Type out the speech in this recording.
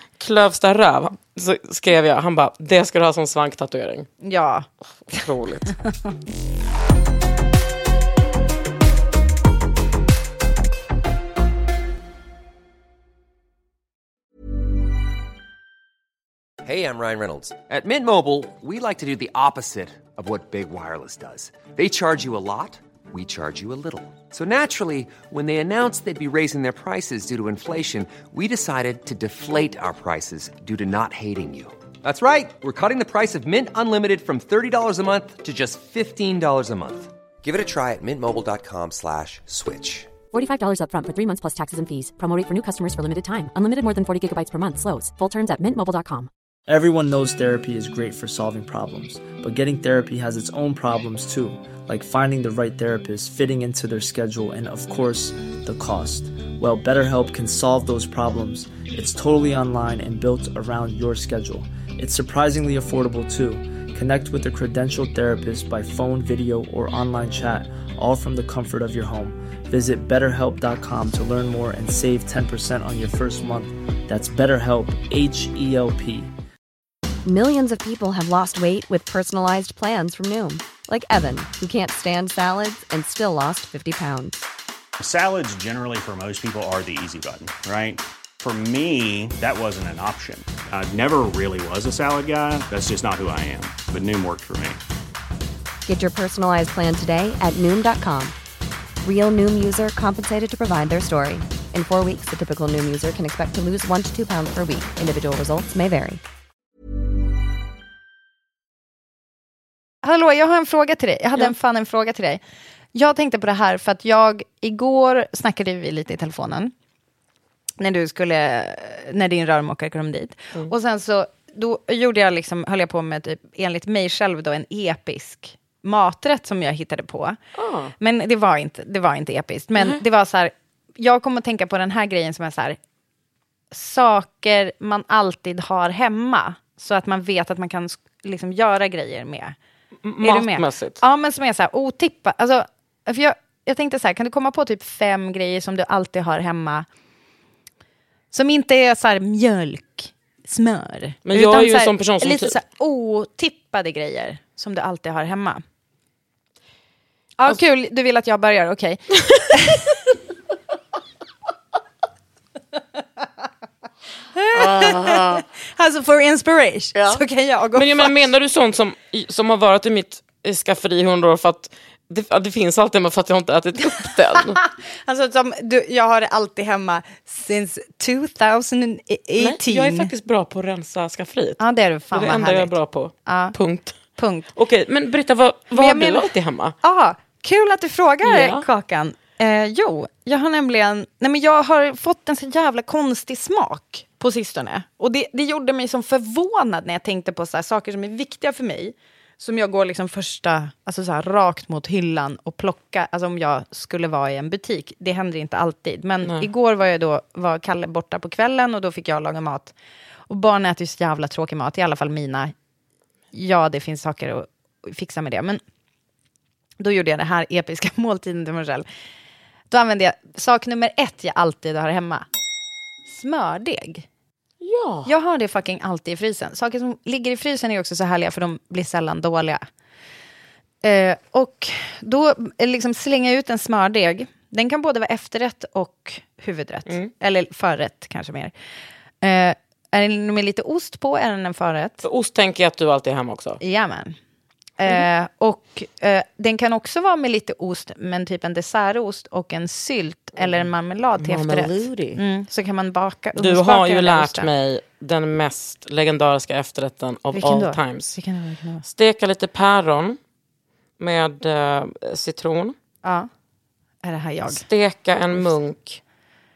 Klövsta röv, så skrev jag, han bara, det ska du ha som svanktatuering. Ja. Otroligt. Hey, I'm Ryan Reynolds. At Mint Mobile, we like to do the opposite of what Big Wireless does. They charge you a lot, we charge you a little. So naturally, when they announced they'd be raising their prices due to inflation, we decided to deflate our prices due to not hating you. That's right. We're cutting the price of Mint Unlimited from $30 a month to just $15 a month. Give it a try at mintmobile.com slash switch. $45 upfront for three months plus taxes and fees. Promo rate for new customers for limited time. Unlimited more than 40 gigabytes per month. Slows. Full terms at mintmobile.com. Everyone knows therapy is great for solving problems, but getting therapy has its own problems too, like finding the right therapist, fitting into their schedule, and of course, the cost. Well, BetterHelp can solve those problems. It's totally online and built around your schedule. It's surprisingly affordable too. Connect with a credentialed therapist by phone, video, or online chat, all from the comfort of your home. Visit betterhelp.com to learn more and save 10% on your first month. That's BetterHelp, H E L P. Millions of people have lost weight with personalized plans from Noom, like Evan, who can't stand salads and still lost 50 pounds. Salads, generally, for most people, are the easy button, right? For me, that wasn't an option. I never really was a salad guy. That's just not who I am. But Noom worked for me. Get your personalized plan today at Noom.com. Real Noom user compensated to provide their story. In four weeks, the typical Noom user can expect to lose one to two pounds per week. Individual results may vary. Hallå, jag har en fråga till dig. Jag hade en fan en fråga till dig. Jag tänkte på det här för att jag, igår snackade vi lite i telefonen. När du skulle, när din rörmokare kom dit. Och sen så, då gjorde jag liksom, höll jag på med typ, enligt mig själv då, en episk maträtt som jag hittade på. Men det var inte, det var inte episkt. Men det var så här, jag kom att tänka på den här grejen som är så här, saker man alltid har hemma. Så att man vet att man kan sk- liksom göra grejer med. Är du med? matmässigt. Ja, men som är så här otippat. Alltså, för jag, jag tänkte så här, kan du komma på typ fem grejer som du alltid har hemma? Som inte är så här mjölk, smör. Men jag är ju så här, en sån person som Lite typ- så här otippade grejer som du alltid har hemma. Alltså- Ja, kul. Du vill att jag börjar, okej. alltså for inspiration så kan jag gå Men jag menar, först. menar du sånt som, som har varit i mitt eh, skafferi i hundra år för att det, att det finns alltid men för att jag inte ätit upp den? Alltså, som du, jag har det alltid hemma since 2018. Nej, jag är faktiskt bra på att rensa skafferiet. Ja, det är du det är fan det Ah, vad enda jag är härligt. bra på. Ja. Punkt. Punkt. Okej, men Britta, vad, vad har jag du menar- alltid hemma? Ja, kul att du frågar, Ja. Kakan. Eh, jo, jag har nämligen... Nej, men jag har fått en så jävla konstig smak på sistone. Och det, det gjorde mig som förvånad när jag tänkte på så här, saker som är viktiga för mig. Som jag går liksom första, alltså så här, rakt mot hyllan och plocka. Alltså om jag skulle vara i en butik. Det händer inte alltid. Men Nej. igår var jag då, var Kalle borta på kvällen och då fick jag laga mat. Och barn äter ju så jävla tråkig mat, i alla fall mina. Ja, det finns saker att fixa med det. Men då gjorde jag den här episka måltiden till mig själv. Då använde jag sak nummer ett jag alltid har hemma. Smördeg. Ja. Jag har det fucking alltid i frysen. Saker som ligger i frysen är också så härliga för de blir sällan dåliga. Eh, och då eh, liksom slänga ut en smördeg. Den kan både vara efterrätt och huvudrätt. Eller förrätt kanske mer. Eh, är den med lite ost på är den en förrätt. För ost tänker jag att du alltid är hemma också. Jajamän. Eh, och eh, den kan också vara med lite ost, men typ en dessertost och en sylt eller en marmelad till efterrätt. Marmeladi. Mm, så kan man baka Du har ugnsbaka ju den där lärt osten. mig den mest legendariska efterrätten of Vilken all då? times. Vilken då? Vilken då? Steka lite päron med eh, citron. Ja. Är det här jag? Steka en munk.